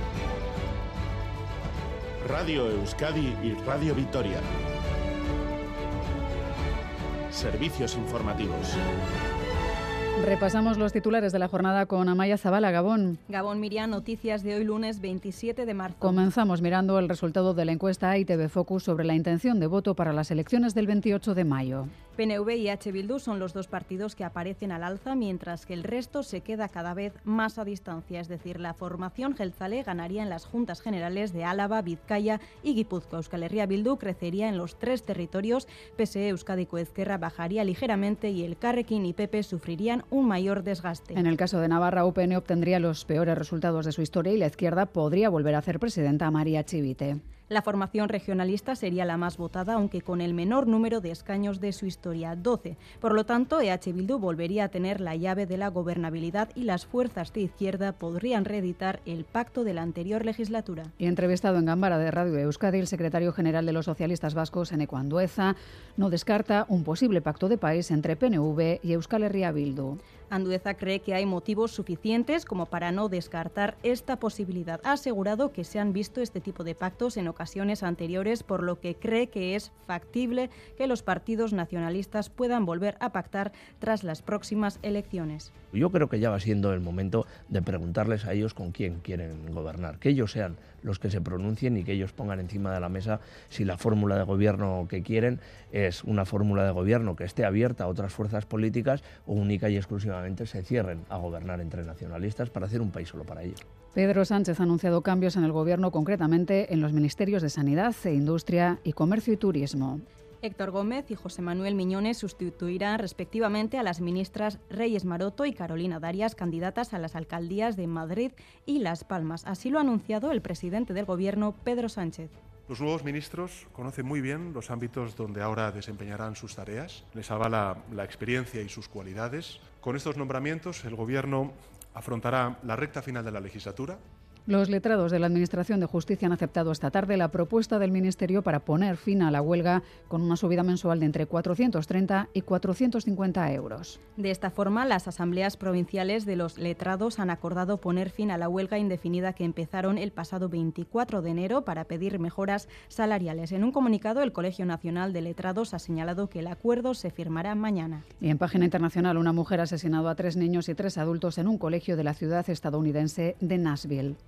Radio Euskadi y Radio Vitoria. Servicios informativos. Repasamos los titulares de la jornada con Amaya Zabala, Gabón. Gabón Miriam, noticias de hoy lunes 27 de marzo. Comenzamos mirando el resultado de la encuesta ITV Focus sobre la intención de voto para las elecciones del 28 de mayo. PNV y H. Bildu son los dos partidos que aparecen al alza, mientras que el resto se queda cada vez más a distancia. Es decir, la formación Gelzale ganaría en las juntas generales de Álava, Vizcaya y Guipúzcoa. Euskal Herria Bildu crecería en los tres territorios, PSE Euskadi Coezquerra bajaría ligeramente y el Carrequín y PP sufrirían un mayor desgaste. En el caso de Navarra, UPN obtendría los peores resultados de su historia y la izquierda podría volver a hacer presidenta a María Chivite. La formación regionalista sería la más votada, aunque con el menor número de escaños de su historia, 12. Por lo tanto, EH Bildu volvería a tener la llave de la gobernabilidad y las fuerzas de izquierda podrían reeditar el pacto de la anterior legislatura. Y entrevistado en Gambara de Radio Euskadi, el secretario general de los socialistas vascos, Eneco Andueza, no descarta un posible pacto de país entre PNV y Euskal Herria Bildu. Andueza cree que hay motivos suficientes como para no descartar esta posibilidad. Ha asegurado que se han visto este tipo de pactos en ocasiones anteriores, por lo que cree que es factible que los partidos nacionalistas puedan volver a pactar tras las próximas elecciones. Yo creo que ya va siendo el momento de preguntarles a ellos con quién quieren gobernar, que ellos sean los que se pronuncien y que ellos pongan encima de la mesa si la fórmula de gobierno que quieren es una fórmula de gobierno que esté abierta a otras fuerzas políticas o única y exclusivamente se cierren a gobernar entre nacionalistas para hacer un país solo para ellos. Pedro Sánchez ha anunciado cambios en el gobierno, concretamente en los ministerios de Sanidad e Industria y Comercio y Turismo. Héctor Gómez y José Manuel Miñones sustituirán respectivamente a las ministras Reyes Maroto y Carolina Darias, candidatas a las alcaldías de Madrid y Las Palmas. Así lo ha anunciado el presidente del Gobierno, Pedro Sánchez. Los nuevos ministros conocen muy bien los ámbitos donde ahora desempeñarán sus tareas, les avala la experiencia y sus cualidades. Con estos nombramientos, el Gobierno afrontará la recta final de la legislatura, los letrados de la Administración de Justicia han aceptado esta tarde la propuesta del Ministerio para poner fin a la huelga con una subida mensual de entre 430 y 450 euros. De esta forma, las asambleas provinciales de los letrados han acordado poner fin a la huelga indefinida que empezaron el pasado 24 de enero para pedir mejoras salariales. En un comunicado, el Colegio Nacional de Letrados ha señalado que el acuerdo se firmará mañana. Y en página internacional, una mujer ha asesinado a tres niños y tres adultos en un colegio de la ciudad estadounidense de Nashville.